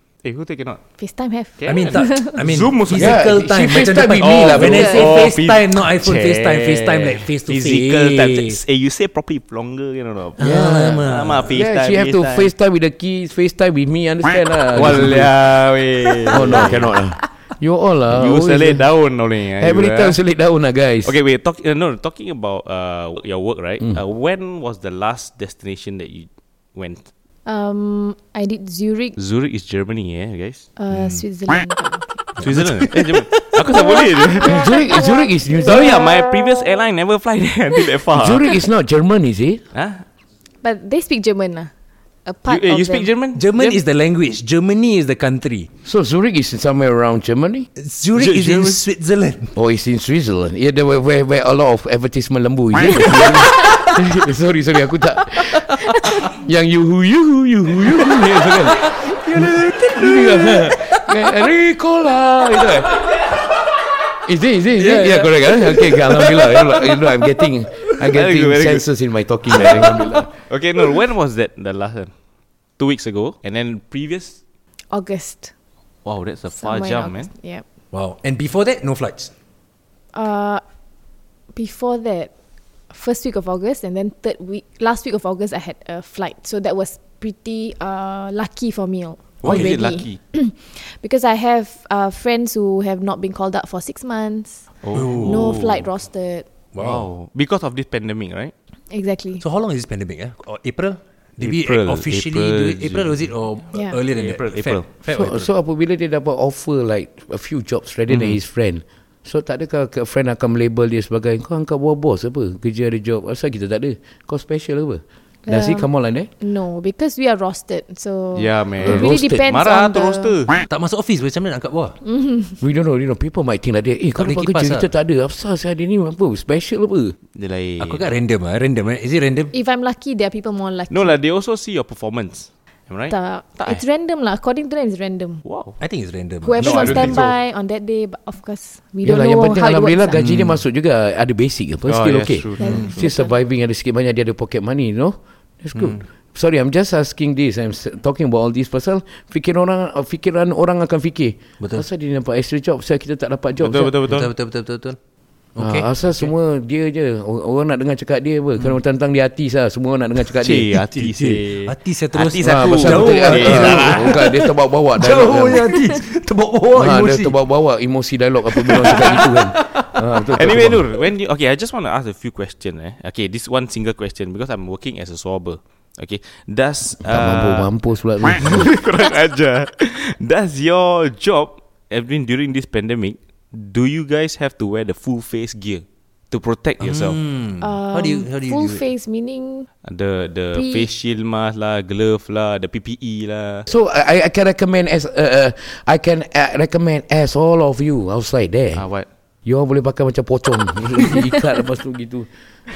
Eh who take cannot FaceTime have. I mean, tak, I mean Zoom also physical Yeah, time. she macam FaceTime depan- with me lah, When I bro. say Oh, FaceTime, fi- not iPhone Cek. FaceTime. FaceTime like face to face. Physical time Eh you say properly Longer you know Ah. Yeah. Lama FaceTime yeah, she have to FaceTime with the kids, FaceTime with me, understand lah. Walah weh Oh no, cannot lah. You all Uh, lah. You oh, always selit lah. down only eh, Every you, eh. time selit down lah guys. Okay, wait. Talk, uh, no, talking about uh, your work, right? Hmm. Uh, when was the last destination that you went? Um, I did Zurich, Zurich is Germany, eh, guys. uh, Switzerland. Switzerland. eh, Germany. Aku tak boleh. Zurich, Zurich is New Sorry, Zealand. ah, my previous airline never fly there until that far. Zurich is not German, is it? Huh? but they speak German lah. A part You, eh, of you speak them. German? German is the language. Germany is the country. So Zurich is somewhere around Germany, Zurich Ge- is in German- Switzerland. or it's in Switzerland. Yeah, there where, where, where a lot of advertisement lembu. Is it? sorry, sorry, aku tak. Yang yuhu yuhu yuhu yuhu. Ya, kan? Kan, Ricola itu. eh. Is it, is it, is it? Yeah, yeah, correct. Kan? Okay, okay, Alhamdulillah. You know, you know, I'm getting, Very I'm getting good, very good. senses in my talking. man. Alhamdulillah. Okay, no. When was that? The last one? Two weeks ago, and then previous. August. Wow, that's a far somewhere in jump, man. August. Yeah. Wow. And before that, no flights. Uh, before that, first week of August, and then third week, last week of August, I had a flight. So that was pretty uh, lucky for me. al- Why is it already. lucky? Because I have uh, friends who have not been called up for six months. Oh. No flight rostered. Wow. Because of this pandemic, right? Exactly. So how long is this pandemic? Eh? Or April? Did April, we officially April, do it? April was it or Yeah. earlier than April, that? April. Feb, Feb or So, so apabila dia dapat offer like a few jobs rather than his friend. So tak adakah ke- friend akan label dia sebagai kau angkat buah bos apa? Kerja ada job. Asal kita tak ada? Kau special apa? Does he Um, come on lah, eh? like that? No, because we are rostered. So Yeah, man. It really Rostered. depends Marah on the tu roster. April. Tak masuk office macam mana nak angkat buah? We don't know, you know. People might think like that. Eh, Tak kau boleh dapat kerja, kipas kita lah. tak ada. Asal saya ada ni apa? Special apa? Dia lain. Aku kat random lah. Random eh. Is it random? If I'm lucky, there are people more lucky. kan- No lah, they also see your performance. Am I right? eh? Tak. Tak It's random lah. According to them, it's random. Wow. I think it's random. lah. Whoever's No, I on don't think standby on that day, but of course, we don't Yalah, know yang penting how it Alhamdulillah works. ah. lah. gaji Hmm. dia masuk juga. Ada basic apa. Oh, Still Hmm. yes, okay. true, Still surviving ada sikit banyak. Dia ada pocket money, you know. That's good. Hmm. Sorry, I'm just asking this. I'm s- talking about all this pasal fikir orang uh, fikiran orang akan fikir. Betul. Asal dia dapat extra job, saya kita tak dapat job. Betul Asal- betul betul. Betul betul betul betul. betul. Okay. Ha, asal okay. semua dia je Or- Orang nak dengar cakap dia apa Kalau tentang dia hati sah Semua nak dengar cakap Cik dia Hmm. hati cik. Hati saya terus Hati Ha, satu. pasal Jauh. betul kan? Eh, Ha, tak bukan, Dia terbawa-bawa dialog Jauh kan. ya hati Terbawa-bawa ha, Dia emosi terbawa-bawa emosi dialog Apabila orang cakap gitu kan ha, betul, betul, Anyway, betul. Nur, when you, okay, I just want to ask a few questions. Eh. Okay, this one single question because I'm working as a swabber. Okay, does Tak mampu uh, Mampus pula tu kurang ajar. Does your job, I mean, during this pandemic, do you guys have to wear the full face gear to protect yourself? How do you How do you Full do it? face meaning The the P- face shield mask lah, glove lah, the PPE lah. So I, I can recommend as uh, uh, I can uh, recommend as all of you outside there. Ah, what? You all boleh pakai macam pocong Ikat lepas tu gitu